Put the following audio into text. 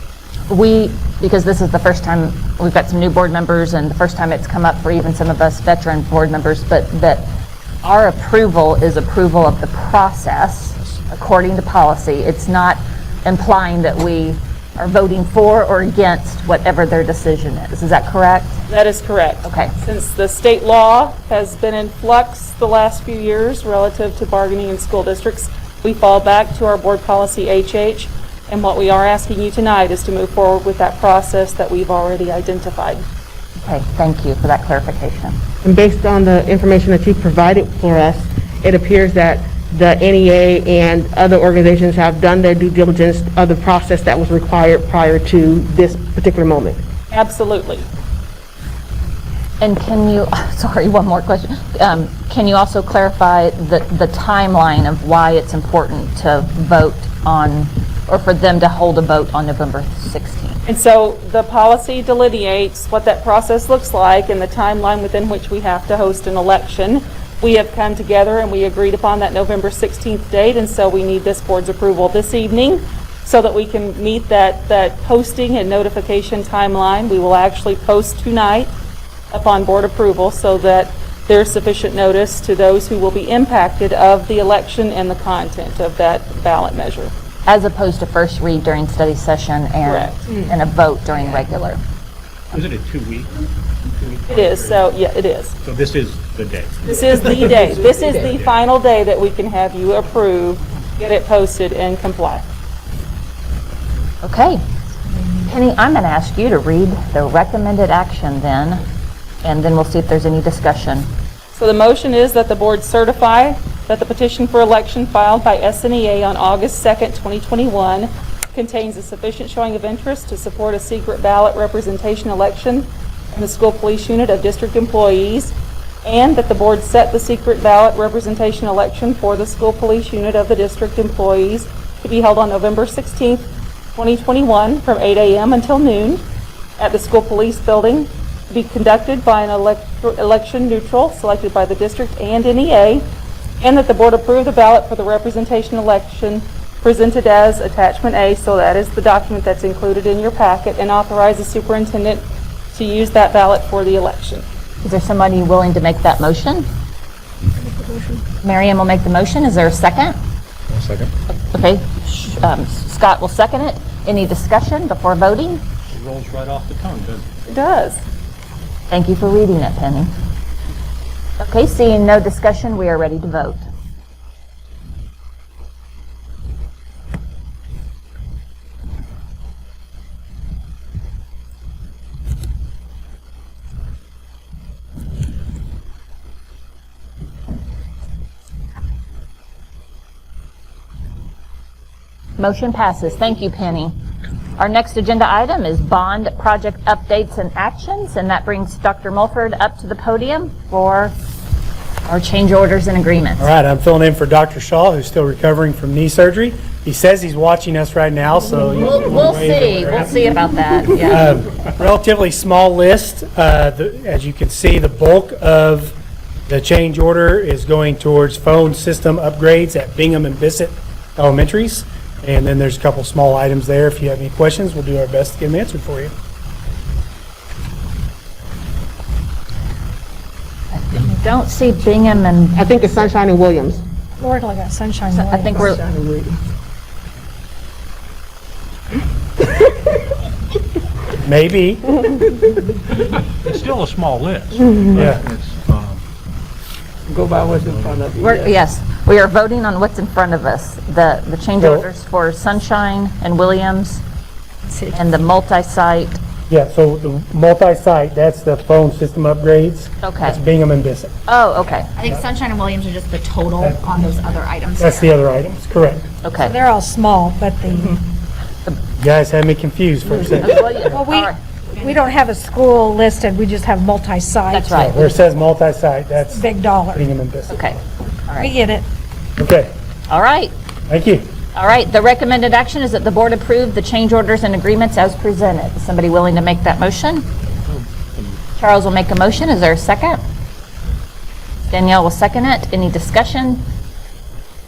we, because this is the first time, we've got some new board members, and the first time it's come up for even some of us veteran board members, but that our approval is approval of the process according to policy. It's not implying that we are voting for or against whatever their decision is. Is that correct? That is correct. Okay. Since the state law has been in flux the last few years relative to bargaining in school districts, we fall back to our board policy HH, and what we are asking you tonight is to move forward with that process that we've already identified. Okay, thank you for that clarification. And based on the information that you provided for us, it appears that the NEA and other organizations have done their due diligence of the process that was required prior to this particular moment. Absolutely. And can you, sorry, one more question. Um, Can you also clarify the the timeline of why it's important to vote on, or for them to hold a vote on November 16th? And so the policy delineates what that process looks like and the timeline within which we have to host an election. We have come together and we agreed upon that November 16th date, and so we need this board's approval this evening so that we can meet that, that posting and notification timeline. We will actually post tonight upon board approval so that there's sufficient notice to those who will be impacted of the election and the content of that ballot measure. As opposed to first read during study session and, Correct. and a vote during regular? Isn't it two weeks? It is, so, yeah, it is. So this is the day. This is the day, this is the final day that we can have you approve, get it posted and comply. Okay. Penny, I'm going to ask you to read the recommended action then, and then we'll see if there's any discussion. So the motion is that the board certify that the petition for election filed by SNEA on August 2nd, 2021 contains a sufficient showing of interest to support a secret ballot representation election in the school police unit of district employees, and that the board set the secret ballot representation election for the school police unit of the district employees to be held on November 16th, 2021, from 8 a.m. until noon at the school police building to be conducted by an elect- election neutral selected by the district and NEA, and that the board approve the ballot for the representation election presented as attachment A, so that is the document that's included in your packet, and authorize the superintendent to use that ballot for the election. Is there somebody willing to make that motion? Mary Ann will make the motion. Is there a second? second. Okay, sh- um, Scott will second it. Any discussion before voting? It rolls right off the tongue, doesn't it? It does. Thank you for reading it, Penny. Okay, seeing no discussion, we are ready to vote. Motion passes. Thank you, Penny. Our next agenda item is bond project updates and actions, and that brings Dr. Mulford up to the podium for our change orders and agreements. All right, I'm filling in for Dr. Shaw, who's still recovering from knee surgery. He says he's watching us right now, so you- We'll we'll see, we'll see about that, yeah. relatively small list. Uh, the- As you can see, the bulk of the change order is going towards phone system upgrades at Bingham and Bissett Elementaries. And then there's a couple small items there. If you have any questions, we'll do our best to get them answered for you. Don't see Bingham and, I think it's Sunshine and Williams. Lord, like that sunshine. I think we're, Maybe, It's still a small list. yeah. It's, um, we're, yes, we are voting on what's in front of us. The, the change Well- orders for Sunshine and Williams and the multi-site. Yeah, so the multi-site, that's the phone system upgrades. Okay. That's Bingham and Bissett. Oh, okay, I think Sunshine and Williams are just the total on those other items. That's the other items, correct. okay. They're all small, but the, You guys had me confused for a second. Well, we- we don't have a school listed, we just have multi-site. That's right, Where it says multi-site, that's Big dollar. Bingham and Bissell. okay, We get it. Okay, all right. thank you. All right, the recommended action is that the board approve the change orders and agreements as presented. Is Somebody willing to make that motion? Charles will make a motion. Is there a second? Danielle will second it. Any discussion?